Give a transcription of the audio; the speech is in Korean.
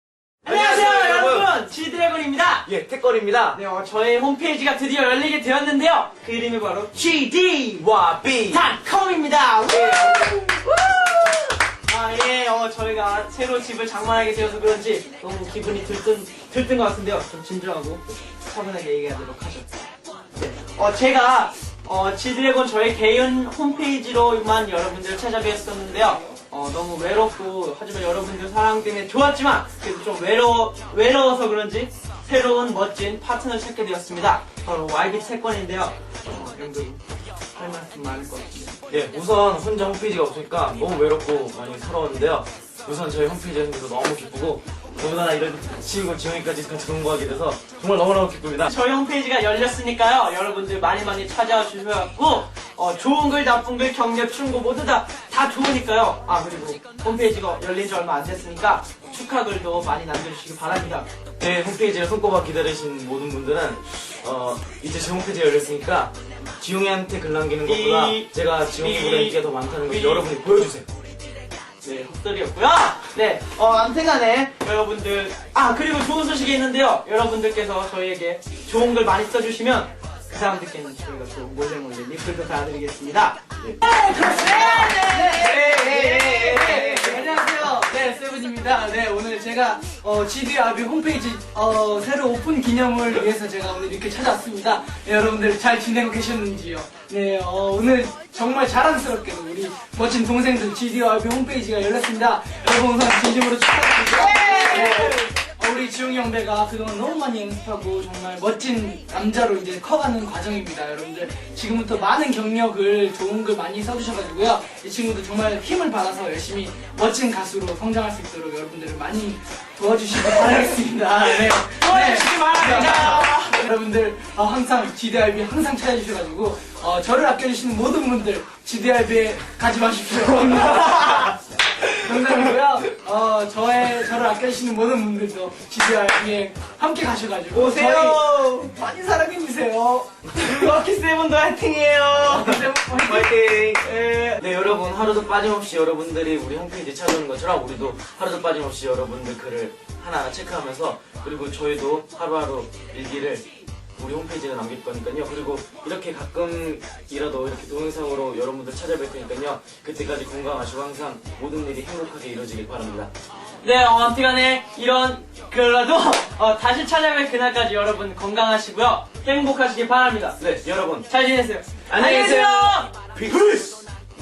책거리입니다. 네, 어, 저의 홈페이지가 드디어 열리게 되었는데요. 그 이름이 바로 GD와 B. 닷컴입니다. 아, 예, 어, 저희가 새로 집을 장만하게 되어서 그런지 너무 기분이 들뜬, 들뜬 것 같은데요. 좀 진중하고 차분하게 얘기하도록 하죠. 네, 어, 제가, 어, 지드래곤 저의 개인 홈페이지로만 여러분들을 찾아뵈었었는데요. 어, 너무 외롭고, 하지만 여러분들 사랑 때문에 좋았지만, 그래도 좀 외로, 외로워서 그런지, 새로운 멋진 파트너를 찾게 되었습니다. 바로 YB 채권인데요. 어, 여러분들, 할 말씀 많을 것 같습니다. 예, 우선 혼자 홈페이지가 없으니까 너무 외롭고 많이 서러웠는데요. 우선 저희 홈페이지가 생겨서 너무 기쁘고, 더군다나 이런 친구 지영이까지 같이 공부하게 돼서 정말 너무너무 기쁩니다. 저희 홈페이지가 열렸으니까요. 여러분들 많이 많이 찾아와 주셔갖고 어, 좋은 글, 나쁜 글, 격려, 충고 모두 다, 다 좋으니까요. 아 그리고 홈페이지가 열린 지 얼마 안 됐으니까 축하글도 많이 남겨주시기 바랍니다. 제 홈페이지를 손꼽아 기다리신 모든 분들은 어, 이제 제 홈페이지가 열렸으니까 지용이한테 글 남기는 것보다 이- 제가 지용이보다 이- 인기가 더 많다는 걸 이- 여러분이 보여주세요. 네, 헛소리였고요. 네, 어, 아무튼간에 여러분들 아 그리고 좋은 소식이 있는데요. 여러분들께서 저희에게 좋은 글 많이 써주시면 그 사람들께는 저희가 또 몰래 몰래 리플도 달아드리겠습니다. 네. 네, 안녕하세요. 네, 세븐입니다. 네, 오늘 제가 어, GDRB 홈페이지 어, 새로 오픈 기념을 위해서 제가 오늘 이렇게 찾아왔습니다. 네, 여러분들 잘 지내고 계셨는지요? 네, 어, 오늘 정말 자랑스럽게도 우리 멋진 동생들 GDRB 홈페이지가 열렸습니다. 여러분 우선 진심으로 축하드리고요. 네, 어, 우리 지용이 형배가 그동안 너무 많이 연습하고 정말 멋진 남자로 이제 커가는 과정입니다. 여러분들 지금부터 많은 경력을 좋은 글 많이 써주셔가지고요. 이 친구도 정말 힘을 받아서 열심히 멋진 가수로 성장할 수 있도록 여러분들을 많이 도와주시기 바라겠습니다. 네. 도와주시기 바랍니다. 네. 여러분들 어, 항상 GDRB 항상 찾아주셔가지고 어, 저를 아껴주시는 모든 분들 GDRB에 가지 마십시오. 농담이고요. 어, 저의, 저를 아껴주시는 모든 분들도 GDRB에 함께 가셔가지고. 오세요. 많이 사랑해주세요. 럭키 세븐도 화이팅이에요. 화이팅! 네, 여러분 하루도 빠짐없이 여러분들이 우리 홈페이지 찾아오는 것처럼 우리도 하루도 빠짐없이 여러분들 글을 하나하나 체크하면서 그리고 저희도 하루하루 일기를 우리 홈페이지에 남길 거니까요. 그리고 이렇게 가끔이라도 이렇게 동영상으로 여러분들 찾아뵐 테니까요. 그때까지 건강하시고 항상 모든 일이 행복하게 이루어지길 바랍니다. 네, 어, 아무튼간에 이런 글라도 어, 다시 찾아뵐 그날까지 여러분 건강하시고요. 행복하시길 바랍니다. 네, 여러분 잘 지내세요. 안녕히 계세요.